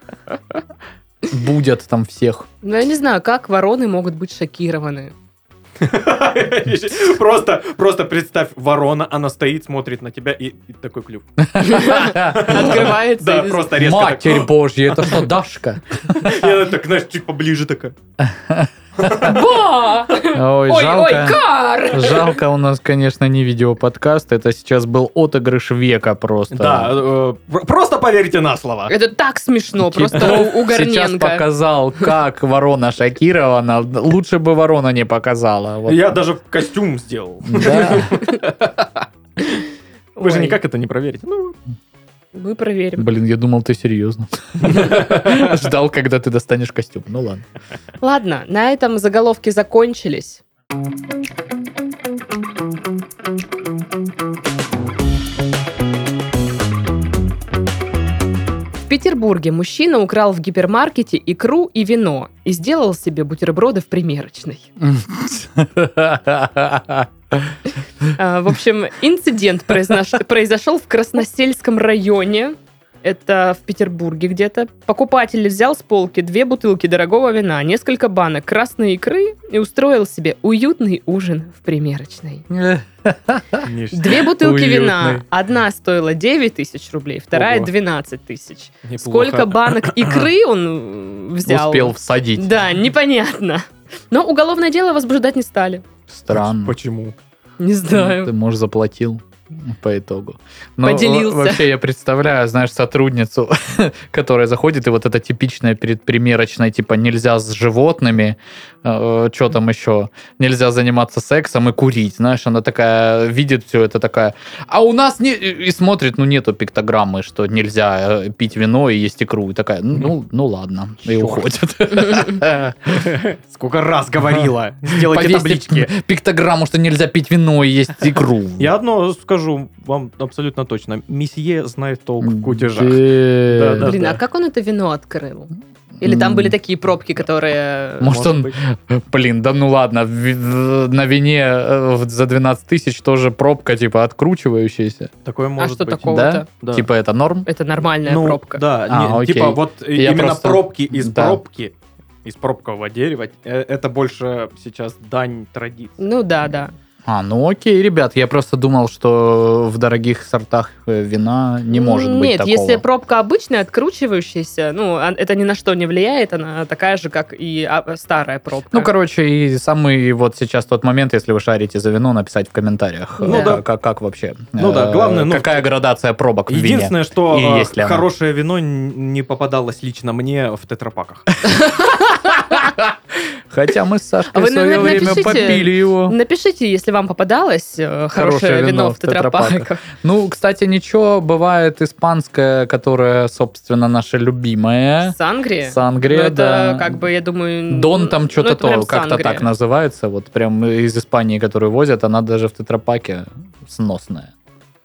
Будят там всех. Ну, я не знаю, как вороны могут быть шокированы. Просто, просто представь, ворона, она стоит, смотрит на тебя и, и такой клюв. Открывается. Да, и- просто резко. так. Матерь божья, это что, Дашка? И она так, знаешь, чуть поближе такая. Ба! Ой, Ой, ой, жалко. кар! Жалко у нас, конечно, не видеоподкаст. Это сейчас был отыгрыш века просто. Да, э, пр- просто поверьте на слово. Это так смешно, просто Титов у у Сейчас Горненко. показал, как ворона шокирована. Лучше бы ворона не показала. Вот. Я даже костюм сделал. Да. Вы же Ой, никак это не проверите. Ну, Мы проверим. Блин, я думал, ты серьезно. Ждал, когда ты достанешь костюм. Ну ладно. Ладно, на этом заголовки закончились. В Петербурге мужчина украл в гипермаркете икру и вино и сделал себе бутерброды в примерочной. А, В общем, инцидент произнош- произошел в Красносельском районе. Это в Петербурге где-то. Покупатель взял с полки две бутылки дорогого вина, несколько банок красной икры и устроил себе уютный ужин в примерочной. Ништяк. Две бутылки Уютный. вина. Одна стоила 9 тысяч рублей, вторая Ого. 12 тысяч. Неплохо. Сколько банок икры он э, взял? Успел всадить. Да, непонятно. Но уголовное дело возбуждать не стали. Странно. Почему? Ну, Не знаю. Ты, может, заплатил по итогу. Поделился. во- Вообще, я представляю, знаешь, сотрудницу, которая заходит, и вот это типичное перед примерочной, типа, нельзя с животными, что там еще, нельзя заниматься сексом и курить, знаешь, она такая, видит все это такая, а у нас не... И смотрит, ну, нету пиктограммы, что нельзя э, пить вино и есть икру, и такая, ну, ну ладно, и Чёрт. уходит. Сколько раз говорила. Сделайте таблички. Повесьте пиктограмму, что нельзя пить вино и есть икру. Я одно скажу вам абсолютно точно. Месье знает толк в кутежах. Да, Да-да. Блин, а как он это вино открыл? Или там М. были такие пробки, которые... Может, он- быть. Блин, да ну ладно, ви- в- на вине э, в- за 12 тысяч тоже пробка, типа, откручивающаяся. Такое А может что быть. такого-то? Да. Типа, это норм? Это нормальная Ну, пробка. Да, А, не- окей. типа вот и- Я именно просто- пробки из Да. пробки, из пробкового дерева, э, это больше сейчас дань традиции. Ну да, да. А, ну окей, ребят, я просто думал, что в дорогих сортах э, вина не может быть Нет, такого. если пробка обычная, откручивающаяся, ну, а- это ни на что не влияет, она такая же, как и а, старая пробка. Ну, короче, и самый вот сейчас тот момент, если вы шарите за вино, написать в комментариях, э, Ну к- да. как, как вообще. Ну да, э, главное, ну, Какая градация пробок в вине? Единственное, что И э, есть ли она? хорошее вино н- не попадалось лично мне в тетрапаках. Хотя мы с А Сашкой вы, в свое наверное, время напишите. попили его. Напишите, если вам попадалось э, хорошее ну. Хорошее вино вино в в тетрапаках. тетрапаках. Ну, кстати, ничего, бывает испанское, которое, собственно, наше любимое. Сангрия? Ну, Сангрия, это да. как бы, я думаю... ну, Дон там что-то то, тоже как-то так называется, вот прям из Испании, которую возят, она даже в тетрапаке сносная.